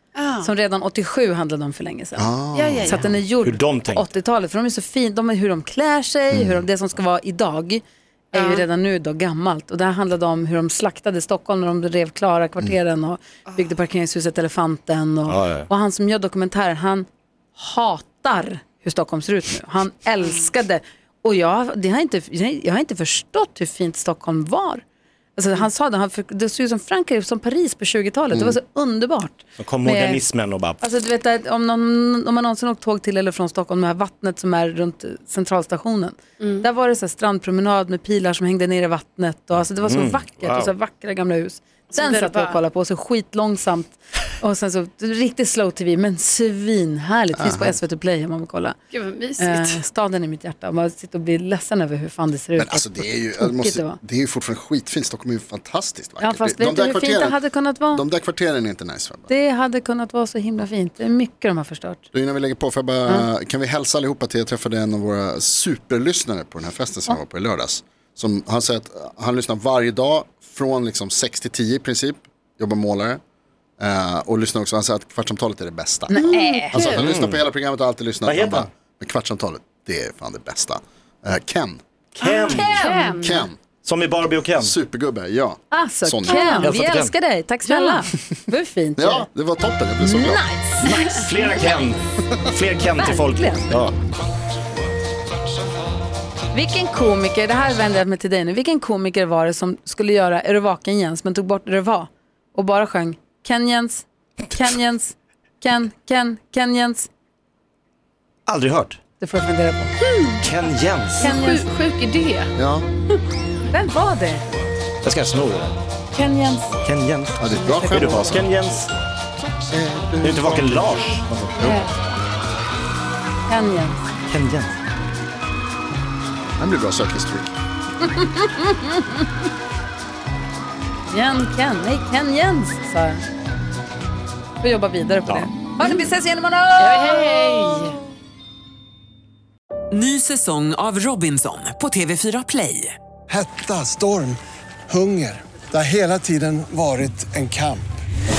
Som redan 87 handlade om för länge sedan. Ja, ja, Så ja. att den är gjord Hur de Mm. på tänkte. 80-talet. För de är så fina, de är hur de klär sig, hur de, det som ska vara idag är ju redan nu då gammalt. Och det här handlade om hur de slaktade Stockholm när de rev klara Mm. kvarteren och byggde parkeringshuset Elefanten. Och, Ja, ja. och han som gör dokumentären, han hatar hur Stockholm ser ut nu. Han älskade, och jag, det har inte, jag har inte förstått hur fint Stockholm var. Alltså, han sa det, han, det såg ut som Frankrike, som Paris på 20-talet. Det var Mm. så underbart. Då kom Med- modernismen och bara... Alltså du vet att om, någon, om man någonsin åkt tåg till eller från Stockholm, det här vattnet som är runt centralstationen. Mm. Där var det så här strandpromenad med pilar som hängde ner i vattnet. Och, alltså, det var Mm. så vackert och så här vackra gamla hus. Den där satt vi det och bara- kollade på och så skitlångsamt. Och sen så riktigt slow tv men svinhärligt. Finns på SVT Play om man vill kolla. Gud vad mysigt. Eh, staden i mitt hjärta. Och man sitter och blir ledsen över hur fan det ser ut. Men alltså det är ju, Tokigt jag det var. måste, det är ju fortfarande skitfint. Stockholm är ju fantastiskt vackert. Ja fast Det- vet du hur fint det kvarteren, hade kunnat vara? de där kvarteren är inte nice. För Det hade kunnat vara så himla fint. Det är mycket de har förstört. då innan vi lägger på, för jag bara, kan vi hälsa allihopa till jag träffade en av våra superlyssnare på den här festen som jag var på i lördags. Som, han säger att han lyssnar varje dag från liksom 6 till 10 i princip, jobbar målare. Eh, och lyssnar också, han säger att kvartsamtalet är det bästa. Han sa att han lyssnar på hela programmet och alltid lyssnat. Vad heter Han bara, han? Men kvartsamtalet, det är fan det bästa. Eh, Ken. Ken! Ken. Som i Barbie och Ken. Supergubbe, ja. Alltså Sonja. Ken, vi Hälsa till Ken. älskar dig. Tack snälla. Det var fint. Ja, det var toppen. Jag blev så glad. Flera Ken. Fler Ken till folket. Verkligen. Ja. Vilken komiker, det här vänder jag mig till dig nu, vilken komiker var det som skulle göra Är du vaken Jens men tog bort Är du va och bara sjöng Ken Jens, Ken Jens, Ken, Ken, Ken Jens. Aldrig hört. Det får jag fundera på. Ken Jens. Ken Jens, Sjuk idé. Ja. vem var det? Jag ska sno det där. Ken Jens. Ken Jens. ja, det är ett bra Är du skämt. Alltså. vaken Jens? Är du inte vaken Lars? Eh, Ken Jens. Ken Jens. Det blir bra sökhistorik. Jen, Ken, nej Ken Jens sa jag. Får jobba vidare på det. Hörni, vi ses igen imorgon! Ny säsong av Robinson på TV4 Play. Hetta, storm, hunger. Det har hela tiden varit en kamp.